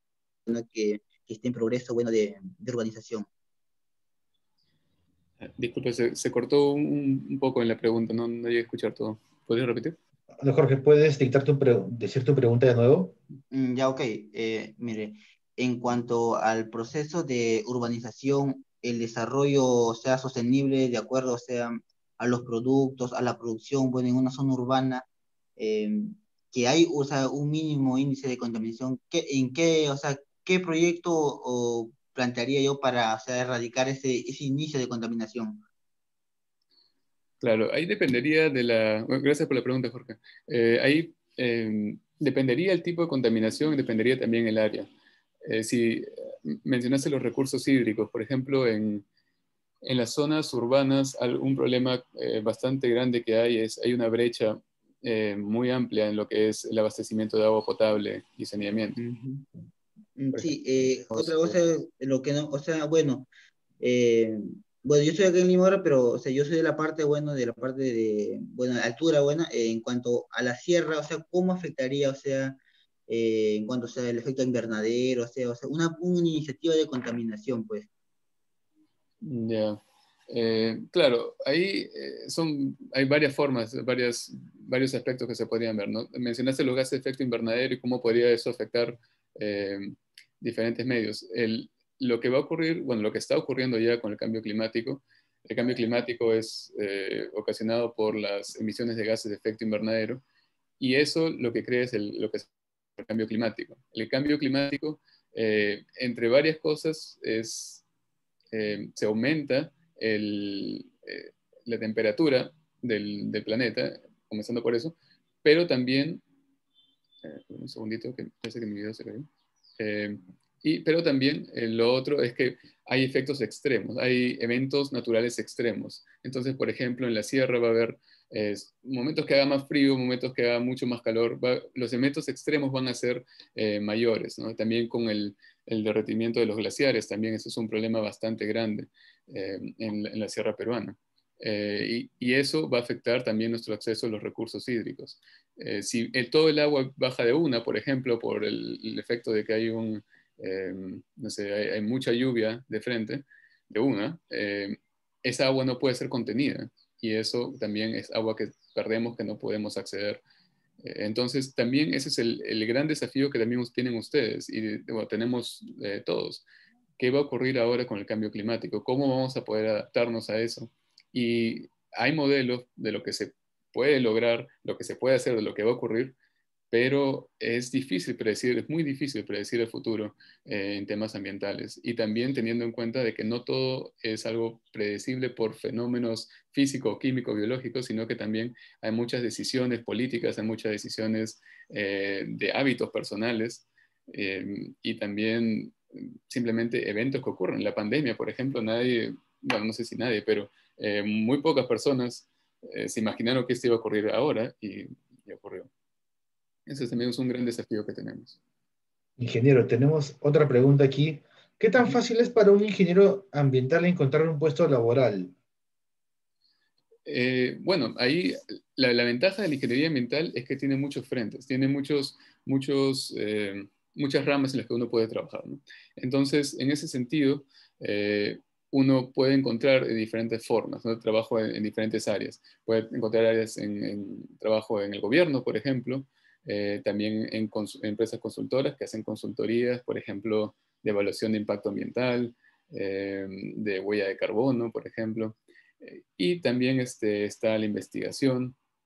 que, esté en progreso, bueno, de, urbanización? Disculpe, se, cortó un, poco en la pregunta, no, no llegué a escuchar todo. ¿Podrías repetir? Jorge, ¿puedes dictar tu decir tu pregunta de nuevo? Mm, ya, ok. Eh, mire, en cuanto al proceso de urbanización, el desarrollo sea sostenible de acuerdo o sea, a los productos, a la producción, bueno, en una zona urbana, em, que hay o sea, un mínimo índice de contaminación, ¿qué, ¿en qué, o sea, qué proyecto o plantearía yo para o sea, erradicar ese, ese inicio de contaminación? Claro, ahí dependería de la... gracias por la pregunta, Jorge. Eh, ahí em, dependería el tipo de contaminación y dependería también el área. Eh, si mencionaste los recursos hídricos, por ejemplo, en, en las zonas urbanas, un problema eh, bastante grande que hay es, hay una brecha eh, muy amplia en lo que es el abastecimiento de agua potable y saneamiento. Sí, eh, otra cosa, lo que no, o sea, bueno, eh, bueno, yo estoy aquí en Lima pero o sea, yo soy de la parte, bueno, de la parte de, bueno, altura, bueno, en cuanto a la sierra, o sea, ¿cómo afectaría, o sea, en cuanto sea el efecto invernadero, o sea, o sea una, una iniciativa de contaminación, pues? Ya. Eh, claro, ahí eh, son, hay varias formas, varias, varios aspectos que se podrían ver. ¿no? Mencionaste los gases de efecto invernadero y cómo podría eso afectar eh, diferentes medios. Lo que va a ocurrir, bueno, lo que está ocurriendo ya con el cambio climático, el cambio climático es ocasionado por las emisiones de gases de efecto invernadero y eso lo que crea es lo que es el cambio climático. El cambio climático, entre varias cosas, es, se aumenta eh, la temperatura del, planeta, comenzando por eso, pero también, eh, un segundito, que parece que mi video se cayó. Eh, y, pero también lo otro es que hay efectos extremos, hay eventos naturales extremos. Entonces, por ejemplo, en la sierra va a haber momentos que haga más frío, momentos que haga mucho más calor. los eventos extremos van a ser mayores. ¿no? También con el, el derretimiento de los glaciares, también eso es un problema bastante grande. Eh, en, la sierra peruana. Eh, y, eso va a afectar también nuestro acceso a los recursos hídricos. Eh, si el, todo el agua baja de una, por ejemplo, por el, efecto de que hay un, hay, mucha lluvia de frente, de una, esa agua no puede ser contenida y eso también es agua que perdemos, que no podemos acceder. Entonces, también ese es el, gran desafío que también tienen ustedes y tenemos todos qué va a ocurrir ahora con el cambio climático, cómo vamos a poder adaptarnos a eso. Y hay modelos de lo que se puede lograr, lo que se puede hacer, de lo que va a ocurrir, pero es difícil predecir, es muy difícil predecir el futuro eh, en temas ambientales. Y también teniendo en cuenta de que no todo es algo predecible por fenómenos físicos, químicos, biológicos, sino que también hay muchas decisiones políticas, hay muchas decisiones eh, de hábitos personales eh, y también simplemente eventos que ocurren. La pandemia, por ejemplo, nadie, bueno, no sé si nadie, pero muy pocas personas se imaginaron que esto iba a ocurrir ahora y, ocurrió. Ese también es un gran desafío que tenemos. Ingeniero, tenemos otra pregunta aquí. ¿Qué tan fácil es para un ingeniero ambiental encontrar un puesto laboral? Eh, bueno, ahí la, ventaja de la ingeniería ambiental es que tiene muchos frentes, tiene muchos, muchos muchas ramas en las que uno puede trabajar. Entonces, en ese sentido, eh, uno puede encontrar diferentes formas, ¿no? trabajo en, diferentes áreas. Puede encontrar áreas en, trabajo en el gobierno, por ejemplo, eh, también en empresas consultoras que hacen consultorías, por ejemplo, de evaluación de impacto ambiental, eh, de huella de carbono, por ejemplo. y también este, está la investigación.